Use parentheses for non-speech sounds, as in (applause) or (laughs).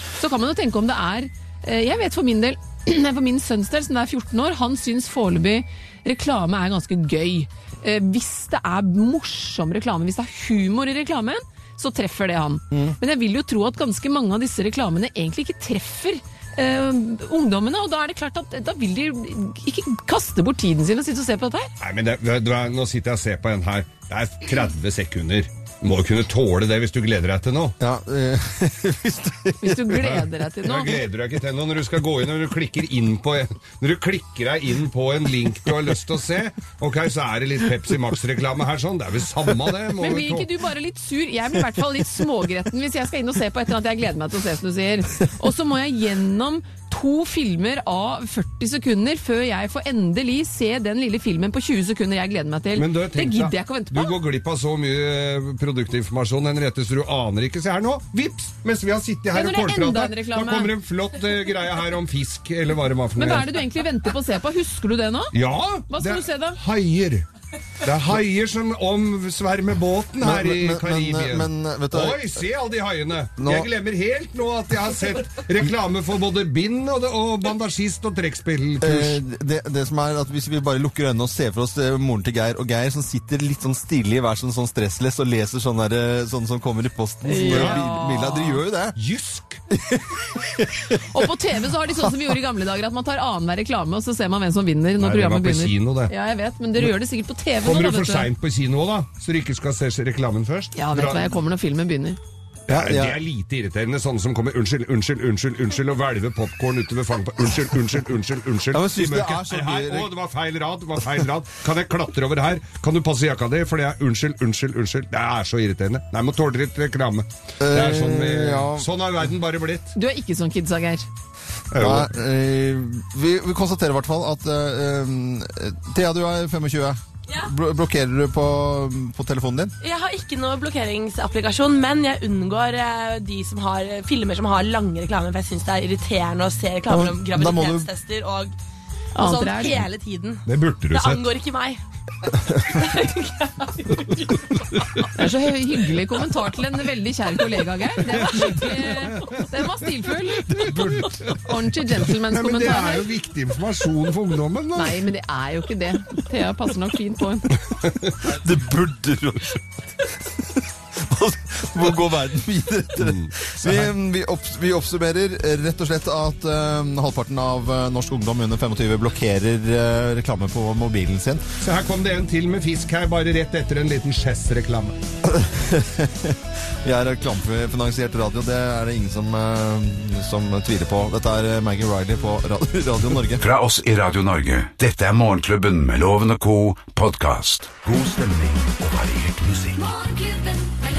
Så kan man jo tenke om det er eh, Jeg vet for min del (clears throat) For min sønns del, som er 14 år, han syns foreløpig reklame er ganske gøy. Eh, Hvis det er morsom reklame, hvis det er humor i reklamen, så treffer det han. Men jeg vil jo tro at ganske mange av disse reklamene egentlig ikke treffer eh, ungdommene, og da er det klart at da vil de ikke kaste bort tiden sin og sitte og se på dette her. Nei, men det, det, det, Nå sitter jeg og ser på en her. Det er 30 sekunder. Du må jo kunne tåle det hvis du gleder deg til noe. Ja, eh, (laughs) Hvis du gleder deg til Ja, noe. gleder deg ikke til noe når du skal gå inn og du klikker inn på en, Når du klikker deg inn på en link du har lyst til å se. Ok, så er det litt Pepsi Max-reklame her sånn. Det er vel samme det. må Men vi blir ikke tå- du bare litt sur? Jeg blir i hvert fall litt smågretten hvis jeg skal inn og se på et eller annet jeg gleder meg til å se, som du sier. Og så må jeg gjennom to filmer av 40 sekunder før jeg får endelig se den lille filmen på 20 sekunder jeg gleder meg til. Men du, det tenk deg, gidder jeg ikke å vente Du på. går glipp av så mye eh, produktinformasjon, Henriette, så du aner ikke. Se her nå, vips! Mens vi har sittet her Ja, og når det er enda kålpratet, en da reklame. kommer en flott eh, greie her om fisk, eller hva det var for Men noe. hva (laughs) er det du egentlig venter på å se på? Husker du det nå? Ja! Hva det skal du se da? er Haier. Det er haier som omsvermer båten her Men- i men- men- Karibien. men, vet du- Oi, se alle de haiene! Nå- Jeg glemmer helt nå at jeg har sett reklame for både bind og, og bandasjist og trekkspillkurs. Eh, det, det som er at Hvis vi bare lukker øynene og ser for oss eh, moren til Geir og Geir som sitter litt sånn stille i hver sin sånn stressless og leser sånn der, eh, sånn som kommer i posten sånn der Ja. bil- bilder. Dere gjør jo det. Jysk! Og på TV så har de sånn som vi gjorde i gamle dager, at man tar annenhver reklame, og så ser man hvem som vinner Nei, når det var programmet på begynner. kino, det. Ja, jeg vet, men dere gjør det sikkert på TV nå, Kommer da, du for vet du. seint på kino da, så du ikke skal se reklamen først? Ja, vet du Dra- hva, jeg kommer når filmen begynner. Ja, Nei, Det ja. er lite irriterende, sånne som kommer unnskyld, unnskyld, unnskyld, unnskyld og hvelver popkorn utover fanget på unnskyld, unnskyld, unnskyld. unnskyld Ja, men synes i du det mørket. er så Her, her, mye- Å, det var feil rad, det var feil rad. Kan jeg klatre over her? Kan du passe jakka di? For det er unnskyld, unnskyld, unnskyld. Det er så irriterende. Nei, må tåle litt reklame. Det er sånn, vi, Eh, ja. sånn har verden bare blitt. Du er ikke sånn kidsa, Geir. Nei, eh, vi, vi konstaterer i hvert fall at eh, eh, Thea, du er 25. Ja. Blo blokkerer du på, på telefonen din? Jeg har ikke noe blokkeringsapplikasjon, men jeg unngår eh, de som har filmer som har lange reklamer, for jeg syns det er irriterende å se reklamer om Ja, men da må du- graviditetstester og, og Annet Altså, sånn er det. hele tiden. Det burde du Det sett. angår ikke meg. Det er så hy- hyggelig kommentar til en veldig kjær kollega, Geir. Den var, skikkelig- den var stilfull. Ordentlig Nei, men det er gentleman's-kommentar. jo viktig informasjon for ungdommen. Da. Nei, men det er jo ikke det. Thea passer nok fint på. Det burde du Hvor går verden videre etter det? Vi, vi, obs- vi oppsummerer rett og slett at eh, halvparten av eh, norsk ungdom under 25 blokkerer eh, reklame på mobilen sin. Så her kom det en til med fisk her, bare rett etter en liten Chess-reklame. Vi er reklamefinansiert radio, det er det ingen som, eh, som tviler på. Dette er eh, Maggie Riley på Radio, radio Norge. Fra oss i Radio Norge. Dette er Morgenklubben med Loven og co. podkast. God stemning og variert musikk.